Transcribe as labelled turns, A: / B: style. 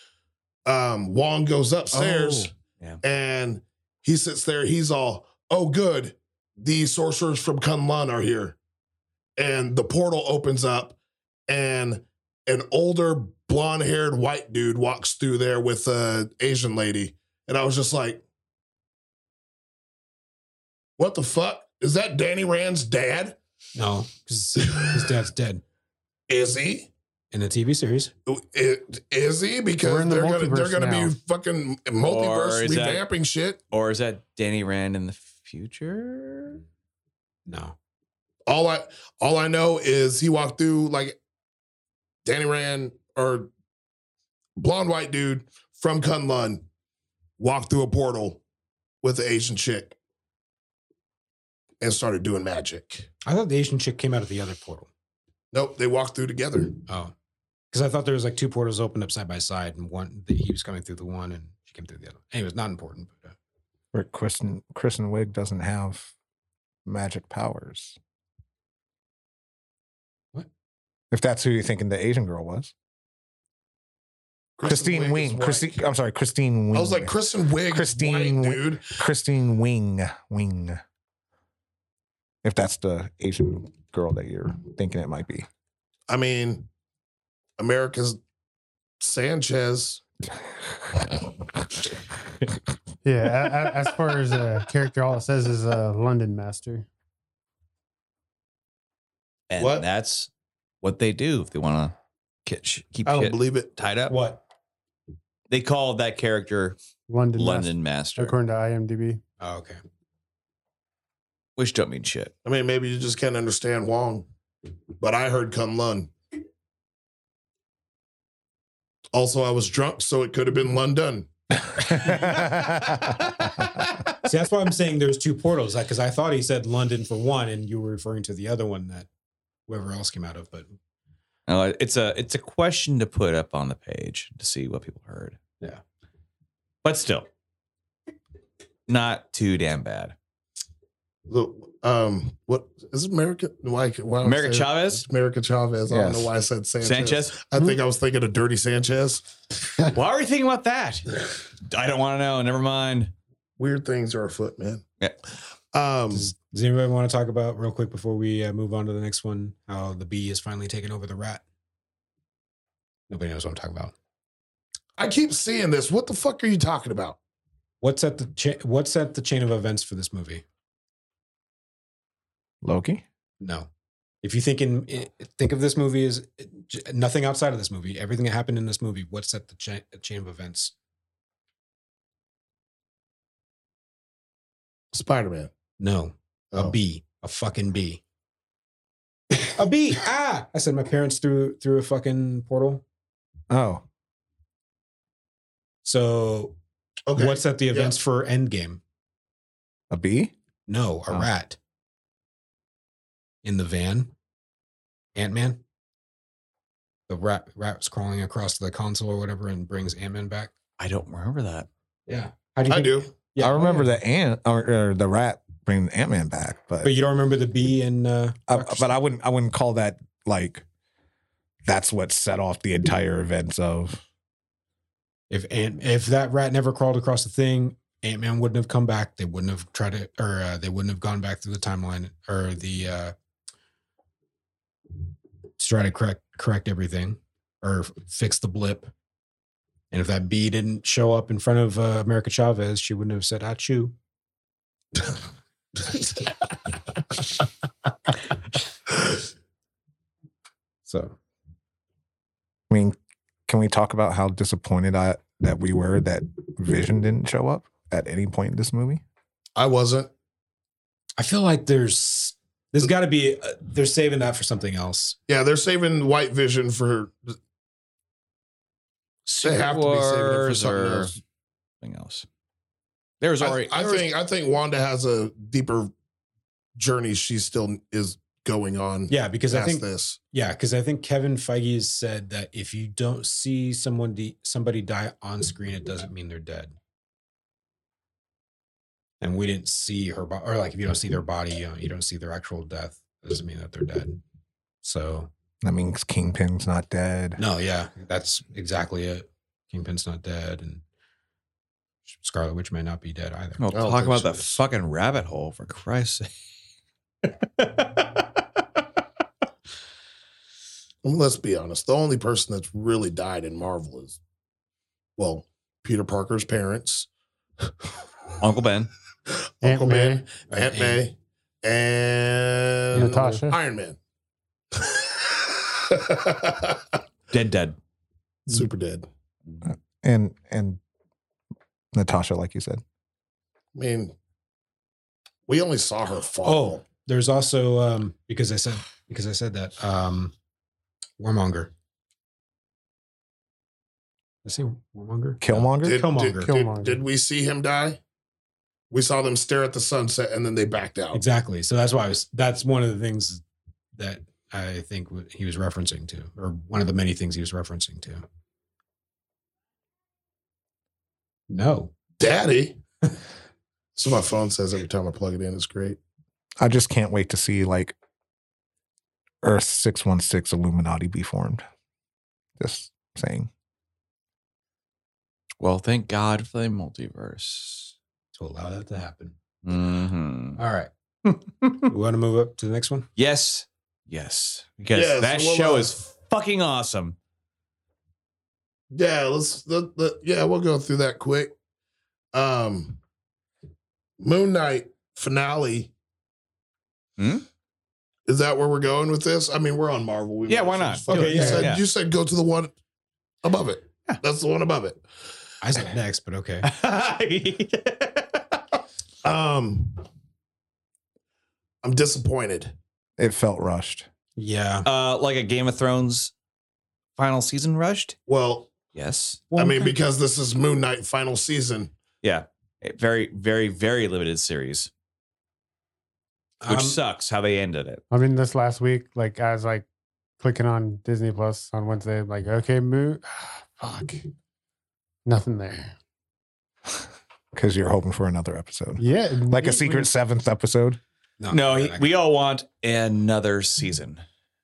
A: Um Wong goes upstairs
B: Oh, yeah.
A: and he sits there, he's all, oh, good, the sorcerers from Kunlun are here. And the portal opens up, and an older blonde haired white dude walks through there with a Asian lady. And I was just like, what the fuck? Is that Danny Rand's dad?
C: No, because his dad's dead
A: Is he?
C: in the TV series.
A: It- Is he?
D: We're
A: Because
D: in the
A: they're gonna they're
D: multiverse
A: gonna
D: now.
A: be fucking
B: Or
A: multiverse
B: is that-
A: revamping shit.
B: Or is that Danny Rand in the future?
C: No,
A: All I all I know is he walked through like Danny Rand or blonde white dude from Kunlun walked through a portal with the Asian chick and started doing magic.
C: I thought the Asian chick came out of the other portal.
A: Nope, they walked through together.
C: Oh, because I thought there was like two portals opened up side by side, and one that he was coming through the one, and she came through the other. Anyways, not important. But, uh,
E: Where Kristen Kristen Wiig doesn't have magic powers.
C: What?
E: If that's who you're thinking the Asian girl was, Christine,
A: Wiig is
E: Wing.
A: white.
E: Christine, I'm sorry, Christine Wing.
A: I was like Kristen Wig,
E: Christine
A: Christine
E: Wiig.
A: white, dude.
E: Christine Wing, Wing. If that's the Asian girl that you're thinking it might be,
A: I mean, America's Sanchez.
D: Yeah. a- a- as far as uh, character, all it says is uh, London Master.
B: And
A: What?
B: that's what they do if they want to keep
A: I don't
B: shit
A: believe it.
B: tied up.
C: what?
B: They call that character
D: London.
B: London Master,
D: Master, according to IMDb.
C: Oh, okay.
B: which don't mean shit.
A: I mean, maybe you just can't understand Wong, but I heard Kunlun. Also, I was drunk, so it could have been London.
C: See, that's why I'm saying there's two portals. Because I thought he said London for one, and you were referring to the other one that whoever else came out of. But
B: No, it's a it's a question to put up on the page to see what people heard.
C: Yeah.
B: but still, not too damn bad.
A: The, um, what is America? Why? why did I
B: America
A: say-
B: Chavez?
A: America Chavez. I
E: Yes.
A: don't know why I said Sanchez.
B: Sanchez.
A: I think I was thinking of Dirty Sanchez.
B: Why are we thinking about that? I don't want to know. Never mind.
A: Weird things are afoot, man.
B: Yeah.
A: Um,
C: does, does anybody want to talk about real quick before we uh, move on to the next one? How the bee is finally taking over the rat. Nobody knows what I'm talking about.
A: I keep seeing this. What the fuck are you talking about?
C: What's at the cha- what's at the chain of events for this movie?
E: Loki.
C: No. If you think in i- think of this movie as uh, j- nothing outside of this movie, everything that happened in this movie, what's at the cha- chain of events?
A: Spider Man.
C: No, a bee, a fucking bee, a bee. Ah, I said my parents threw through a fucking portal.
E: Oh,
C: So
A: Okay.
C: what's at the events for Endgame?
E: a bee.
C: No, a
E: Oh.
C: rat in the van. Ant Man. The rat rat was crawling across the console or whatever and brings Ant Man back.
B: I don't remember that.
C: Yeah, how do
A: I
C: think-
A: do.
C: Yeah.
E: I
A: Oh,
E: remember the ant or, or the rat bringing Ant Man back, but
C: But you don't remember the bee and uh,
E: I,
C: Doctor
E: but I wouldn't I wouldn't call that like that's what set off the entire events of
C: If Ant, if that rat never crawled across the thing, Ant Man wouldn't have come back. They wouldn't have tried to, or uh, they wouldn't have gone back through the timeline or the uh, to try to correct correct everything or f- fix the blip. And if that bee didn't show up in front of uh, America Chavez, she wouldn't have said "Achoo." So
E: I mean, can we talk about how disappointed I that we were that Vision didn't show up at any point in this movie?
A: I wasn't.
C: I feel like there's there's got to be uh, they're saving that for something else.
A: Yeah, they're saving White Vision for. They have to be saving it for
B: Wars
A: something
B: or
A: else.
B: something else. There's
A: I,
B: already.
A: I
B: there was-
A: think I think Wanda has a deeper journey. She still is going on.
C: Yeah, because I
A: past
C: think
A: this.
C: Yeah, because I think Kevin Feige has said that if you don't see someone de- somebody die on screen, it doesn't mean they're dead. And we didn't see her body, or like if you don't see their body, you, don't- you don't see their actual death. It doesn't mean that they're dead. So
E: That means Kingpin's not dead.
C: no, yeah, that's exactly it. Kingpin's not dead, and Scarlet Witch may not be dead either.
B: Well,
A: don't
B: talk
A: think
B: about
A: so.
B: the fucking rabbit hole for Christ's sake.
A: I mean, let's be honest. The only person that's really died in Marvel is, well, Peter Parker's parents,
B: Uncle Ben.
D: Aunt
A: Uncle
D: May,
A: Ben, Aunt May, and
D: Natasha.
A: Iron Man.
B: Dead, dead.
A: Super dead.
E: and and Natasha, like you said,
A: I mean, we only saw her fall.
C: Oh, there's also um because I said because I said that um Warmonger. Did I say Warmonger?
E: Killmonger.
A: did, did,
C: Killmonger.
A: did-
D: Killmonger.
A: did we see him die? We saw them stare at the sunset and then they backed out.
C: Exactly. So that's why I was. That's one of the things that I think w- he was referencing to, or one of the many things he was referencing to. No,
A: Daddy. So my phone says every time I plug it in, it's great.
E: I just can't wait to see like Earth six one six Illuminati be formed. Just saying.
B: Well, thank God for the multiverse.
C: to allow that to happen.
B: Mm-hmm.
C: All right. we want to move up to the next one.
B: Yes. Yes. Because
A: Yeah, so
B: that
A: we'll,
B: show
A: uh,
B: is fucking awesome.
A: Yeah, let's let, let- yeah, we'll go through that quick. Um Moon Knight finale.
B: Hmm?
A: Is that where we're going with this? I mean, we're on Marvel. We
B: Yeah,
A: might
B: why
A: as well
B: not?
A: just fuck
C: Do
A: it.
C: it,
A: you
C: yeah,
A: said
B: yeah.
A: you said go to the one above it. That's the one above it.
C: I said next, but okay.
B: Uh,
A: Um I'm disappointed.
E: It felt rushed.
C: Yeah.
B: uh, like a Game of Thrones final season rushed.
A: Well,
B: Yes.
A: I mean, because this is Moon Knight final season.
B: A very, very, very limited series, which
C: Um,
B: sucks how they ended it.
D: I mean, this last week, like I was like clicking on Disney Plus on Wednesday, like okay, move, fuck, nothing there.
E: Because you're hoping for another episode.
D: Yeah,
E: Like a secret seventh episode.
C: no,
B: No,
C: I-
B: he, we all want another season.